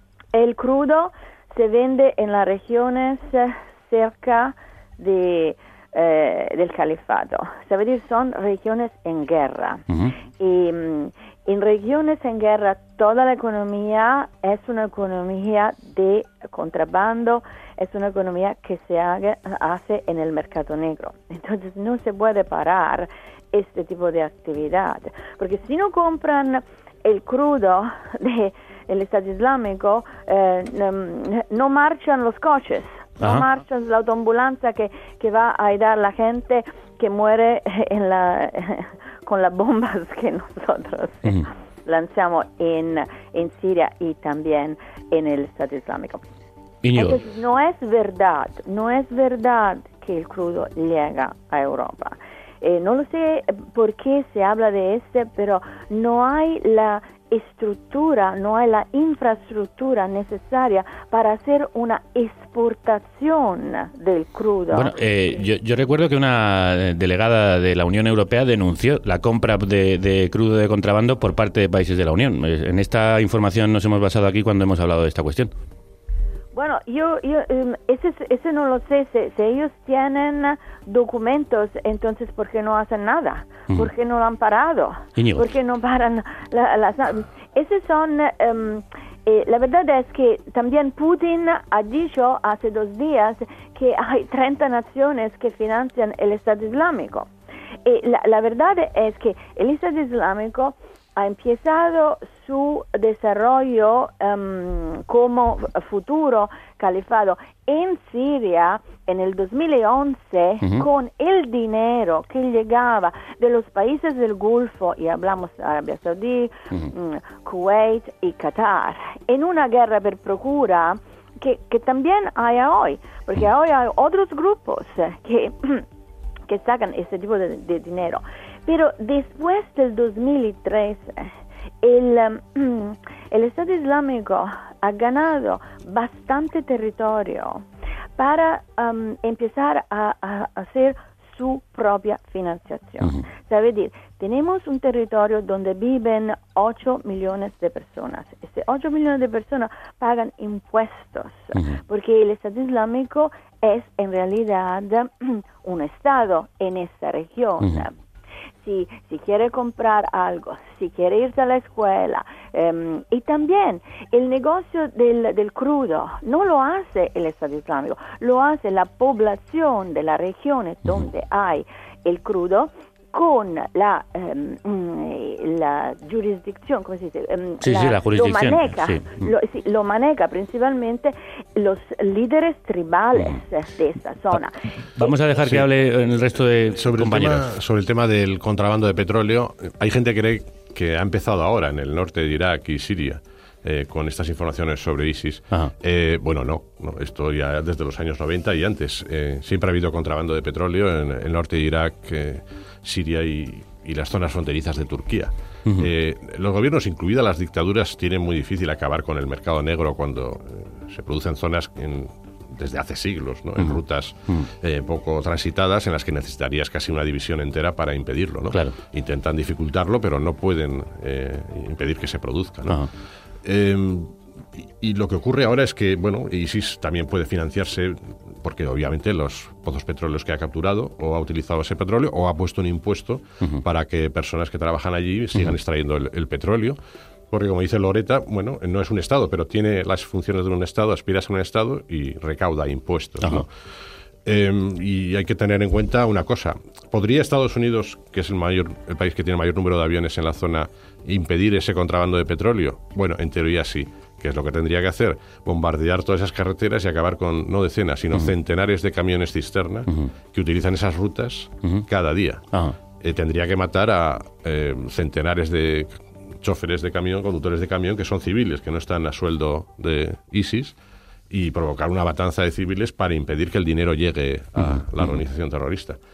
El crudo se vende en las regiones eh, cerca de, eh, del califato. Es decir, son regiones en guerra. Y mm, en regiones en guerra toda la economía es una economía de contrabando, es una economía que se haga- hace en el mercado negro. Entonces no se puede parar este tipo de actividad, porque si no compran el crudo del Estado Islámico, eh, no marchan los coches, no Ajá. marchan la autoambulancia que, que va a ayudar a la gente que muere en la, con las bombas que nosotros lanzamos en, en Siria y también en el Estado Islámico. Entonces, no es verdad, no es verdad que el crudo llega a Europa. Eh, no lo sé por qué se habla de este, pero no hay la estructura, no hay la infraestructura necesaria para hacer una exportación del crudo. Bueno, eh, yo, yo recuerdo que una eh, delegada de la Unión Europea denunció la compra de, de crudo de contrabando por parte de países de la Unión. Eh, En esta información nos hemos basado aquí cuando hemos hablado de esta cuestión. Bueno, yo, yo em, ese, ese no lo sé. Si, si ellos tienen documentos, entonces ¿por qué no hacen nada? Ujú. ¿Por qué no lo han parado? ¿Por qué no paran la- las... Esos son... em, eh, la verdad es que también Putin ha dicho hace dos días que hay 30 naciones que financian el Estado Islámico. Eh, la, la verdad es que el Estado Islámico ha empezado su desarrollo em, como futuro califado en Siria en el 2011 Ujú. con el dinero que llegaba de los países del Golfo, y hablamos de Arabia Saudí, mm, Kuwait y Qatar, en una guerra por procura que, que también hay hoy, porque hoy hay otros grupos eh, que que sacan este tipo de, de dinero. Pero después del 2013, el, um, el Estado Islámico ha ganado bastante territorio para um, empezar a, a hacer su propia financiación. Es decir, tenemos un territorio donde viven 8 millones de personas. Este 8 millones de personas pagan impuestos porque el Estado Islámico es en realidad un Estado en esta región. Si, si quiere comprar algo, si quiere irse a la escuela, em, y también el negocio del, del crudo no lo hace el Estado Islámico, lo hace la población de las regiones donde hay el crudo con la, em, mm, la jurisdicción, ¿cómo se dice? Em, Sí, sí, la jurisdicción, Lo maneja, sí. lo, sí, lo maneja principalmente los líderes tribales de esta zona. Vamos a dejar Sí. que hable el resto de sobre el, compañeros. tema, sobre el tema del contrabando de petróleo, hay gente que cree que ha empezado ahora en el norte de Irak y Siria. eh, con estas informaciones sobre ISIS. Eh, bueno, no, no, esto ya desde los años 90 y antes. Eh, siempre ha habido contrabando de petróleo en el norte de Irak, eh, Siria y, y las zonas fronterizas de Turquía. Eh, los gobiernos, incluidas las dictaduras, tienen muy difícil acabar con el mercado negro cuando eh, se producen zonas en- desde hace siglos, ¿no? en rutas eh, poco transitadas en las que necesitarías casi una división entera para impedirlo. ¿no? Intentan dificultarlo, pero no pueden eh, impedir que se produzca. ¿no? Y, y lo que ocurre ahora es que, bueno, ISIS también puede financiarse porque obviamente los pozos petróleos que ha capturado o ha utilizado ese petróleo o ha puesto un impuesto para que personas que trabajan allí sigan extrayendo el, el petróleo. Porque como dice Loreta, bueno, no es un Estado, pero tiene las funciones de un Estado, aspira a un Estado y recauda impuestos. ¿no? Eh, y hay que tener en cuenta una cosa. ¿Podría Estados Unidos, que es el, mayor, el país que tiene el mayor número de aviones en la zona, impedir ese contrabando de petróleo? Bueno, en teoría sí. ¿Qué es lo que tendría que hacer? Bombardear todas esas carreteras y acabar con no decenas, sino centenares de camiones cisterna que utilizan esas rutas cada día. Eh, tendría que matar a eh, centenares de choferes de camión, conductores de camión, que son civiles, que no están a sueldo de ISIS, y provocar una matanza de civiles para impedir que el dinero llegue a la organización terrorista.